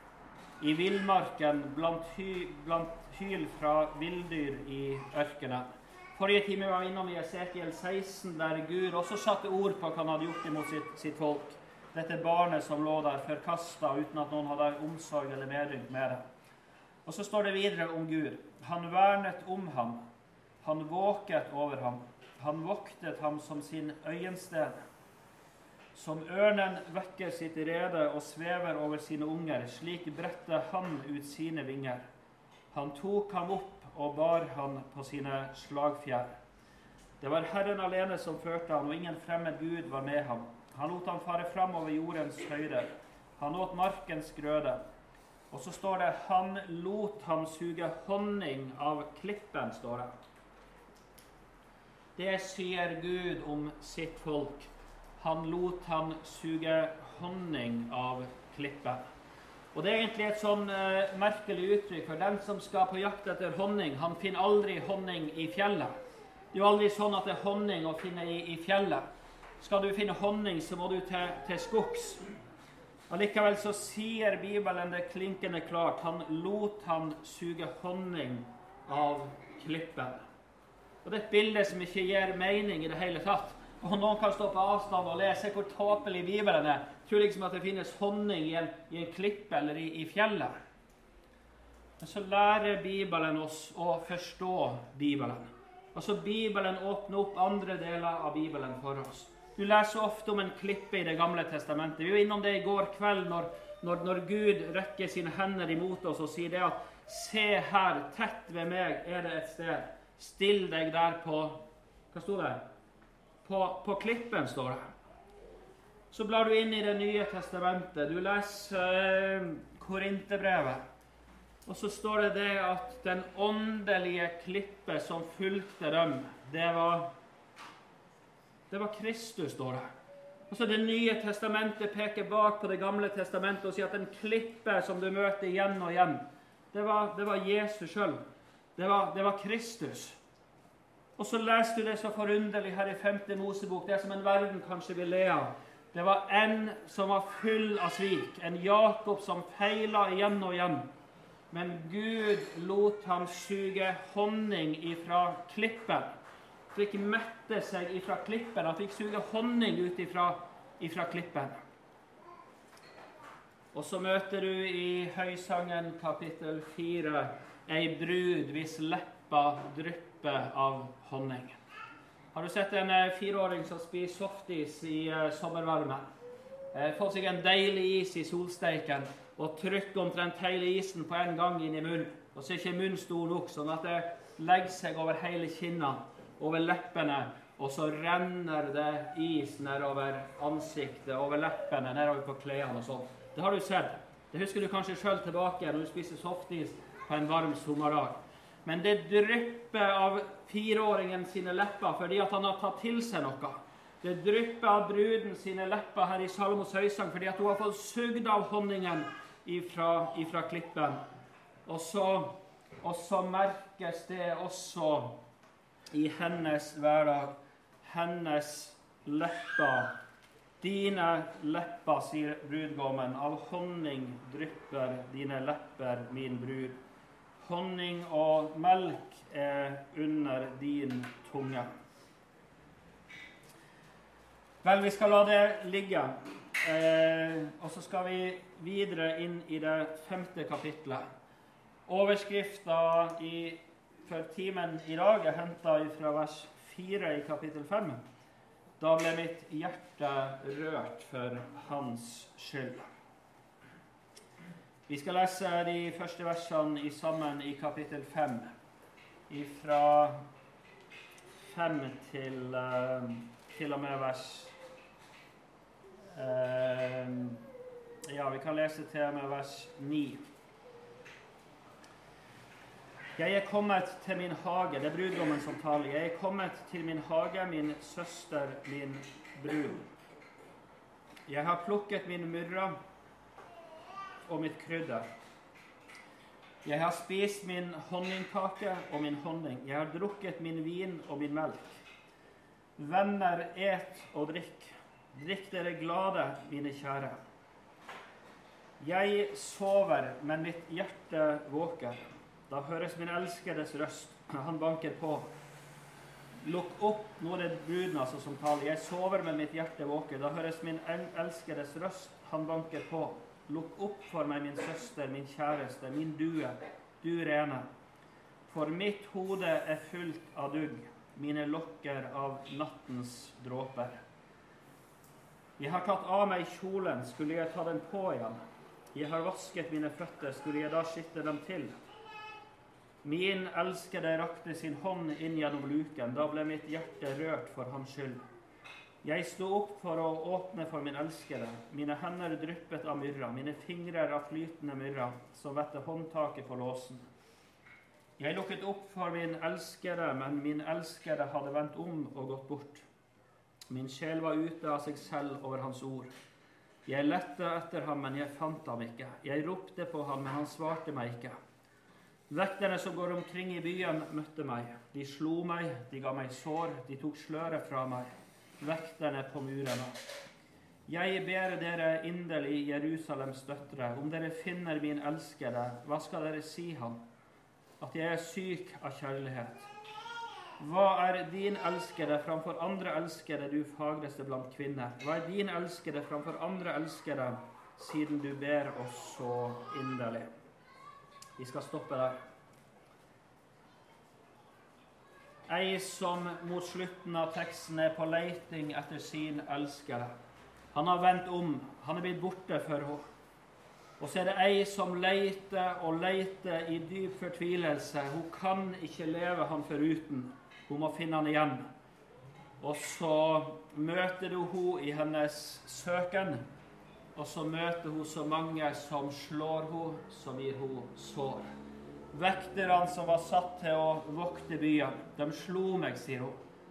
i villmarken blant, hy, blant hyl fra villdyr i ørkenen. Forrige time var vi innom i Esekiel 16, der Gud også satte ord på hva han hadde gjort imot sitt, sitt folk. Dette barnet som lå der forkasta uten at noen hadde omsorg eller medynk med det. Og så står det videre om Gud. Han vernet om ham. Han våket over ham. Han voktet ham som sin øyensted. Som ørnen vekker sitt rede og svever over sine unger, slik bredte han ut sine vinger. Han tok ham opp og bar han på sine slagfjær. Det var Herren alene som førte han, og ingen fremmed Gud var med ham. Han lot ham fare fram over jordens høyde. Han åt markens grøde. Og så står det 'Han lot ham suge honning av klippen', står det. Det sier Gud om sitt folk. Han lot ham suge honning av klippen. Og Det er egentlig et sånn uh, merkelig uttrykk, for den som skal på jakt etter honning, han finner aldri honning i fjellet. Det er jo aldri sånn at det er honning å finne i, i fjellet. Skal du finne honning, så må du til, til skogs. Allikevel så sier Bibelen det klinkende klart. Han lot han suge honning av klippen. Og Det er et bilde som ikke gir mening i det hele tatt. Og Noen kan stå på avstand og lese hvor tåpelig Bibelen er. Tror liksom at det finnes honning i en, i en klippe eller i, i, fjellet. Men så lærer Bibelen oss å forstå Bibelen. Altså Bibelen åpner opp andre deler av Bibelen for oss. Du leser ofte om en klippe i Det gamle testamentet. Vi var innom det i går kveld når, når, når Gud rekker sine hender imot oss og sier det at Se her, tett ved meg er det et sted. Still deg der på Hva sto det? På, på klippen, står det. Så blar du inn i Det nye testamentet. Du leser eh, Korinterbrevet. Og så står det det at den åndelige klippet som fulgte dem, det var Det var Kristus, står det. Og så Det nye testamentet peker bak på Det gamle testamentet og sier at den klippe som du møter igjen og igjen, det var, det var Jesus sjøl. Det, det var Kristus. Og så leste du det så forunderlig her i 5. Mosebok, det som en verden kanskje vil le av. Det var en som var full av svik, en Jakob som feila igjen og igjen. Men Gud lot ham suge honning ifra klippen. Han fikk mette seg ifra klippen. Han fikk suge honning ut ifra, ifra klippen. Og så møter du i Høysangen kapittel 4 ei brud hvis leppa drypper av honning. Har du sett en eh, fireåring som spiser softis i uh, sommervarmen? Eh, får seg en deilig is i solsteiken og trykker omtrent hele isen på en gang inn i munnen. Og så er ikke munnen stor nok, sånn at det legger seg over hele kinnene, over leppene, og så renner det is nedover ansiktet, over leppene, nedover på klærne og sånn. Det har du sett. Det husker du kanskje sjøl tilbake når du spiser softis på en varm sommerdag. Men det drypper av fireåringen sine lepper fordi at han har tatt til seg noe. Det drypper av bruden sine lepper her i Salomos høysang fordi at hun har fått sugd av honningen ifra, ifra klippen. Og så, og så merkes det også i hennes hverdag. Hennes lepper Dine lepper, sier brudgommen, av honning drypper dine lepper, min brud. Honning og melk er under din tunge. Vel, vi skal la det ligge. Eh, og så skal vi videre inn i det femte kapitlet. Overskrifta for timen i dag er henta fra vers 4 i kapittel 5. Da ble mitt hjerte rørt for hans skyld. Vi skal lese de første versene i sammen i kapittel 5, fra 5 til, uh, til og med vers uh, Ja, vi kan lese til og med vers 9. Jeg er kommet til min hage. Det er brudgommen som taler. Jeg er kommet til min hage, min søster, min brud. Jeg har plukket min myrra og mitt krydder. Jeg har spist min honningkake og min honning. Jeg har drukket min vin og min melk. Venner, et og drikk. Drikk dere glade, mine kjære. Jeg sover, men mitt hjerte våker. Da høres min elskedes røst. Han banker på. Lukk opp, nå er det bruden altså som taler. Jeg sover men mitt hjerte våker. Da høres min elskedes røst. Han banker på. Lukk opp for meg, min søster, min kjæreste, min due, du rene. For mitt hode er fullt av dugg, mine lokker av nattens dråper. Jeg har tatt av meg kjolen, skulle jeg ta den på igjen? Jeg har vasket mine føtter, skulle jeg da skitte dem til? Min elskede rakte sin hånd inn gjennom luken. Da ble mitt hjerte rørt for hans skyld. Jeg sto opp for å åpne for min elskede. Mine hender dryppet av myrra, mine fingrer av flytende myrra, som vette håndtaket på låsen. Jeg lukket opp for min elskede, men min elskede hadde vendt om og gått bort. Min sjel var ute av seg selv over hans ord. Jeg lette etter ham, men jeg fant ham ikke. Jeg ropte på ham, men han svarte meg ikke. Vekterne som går omkring i byen, møtte meg. De slo meg, de ga meg sår, de tok sløret fra meg. Vekterne på murene. Jeg ber dere inderlig, Jerusalems døtre, om dere finner min elskede, hva skal dere si ham? At jeg er syk av kjærlighet. Hva er din elskede framfor andre elskede, du fagreste blant kvinner? Hva er din elskede framfor andre elskede, siden du ber oss så inderlig? Vi skal stoppe der. Ei som mot slutten av teksten er på leiting etter sin elskede. Han har vendt om. Han er blitt borte for henne. Og så er det ei som leiter og leiter i dyp fortvilelse. Hun kan ikke leve han foruten. Hun må finne han igjen. Og så møter du henne i hennes søken. Og så møter hun så mange som slår henne, som gir henne sår. Vekterne som var satt til å vokte byen, de slo meg, sier hun.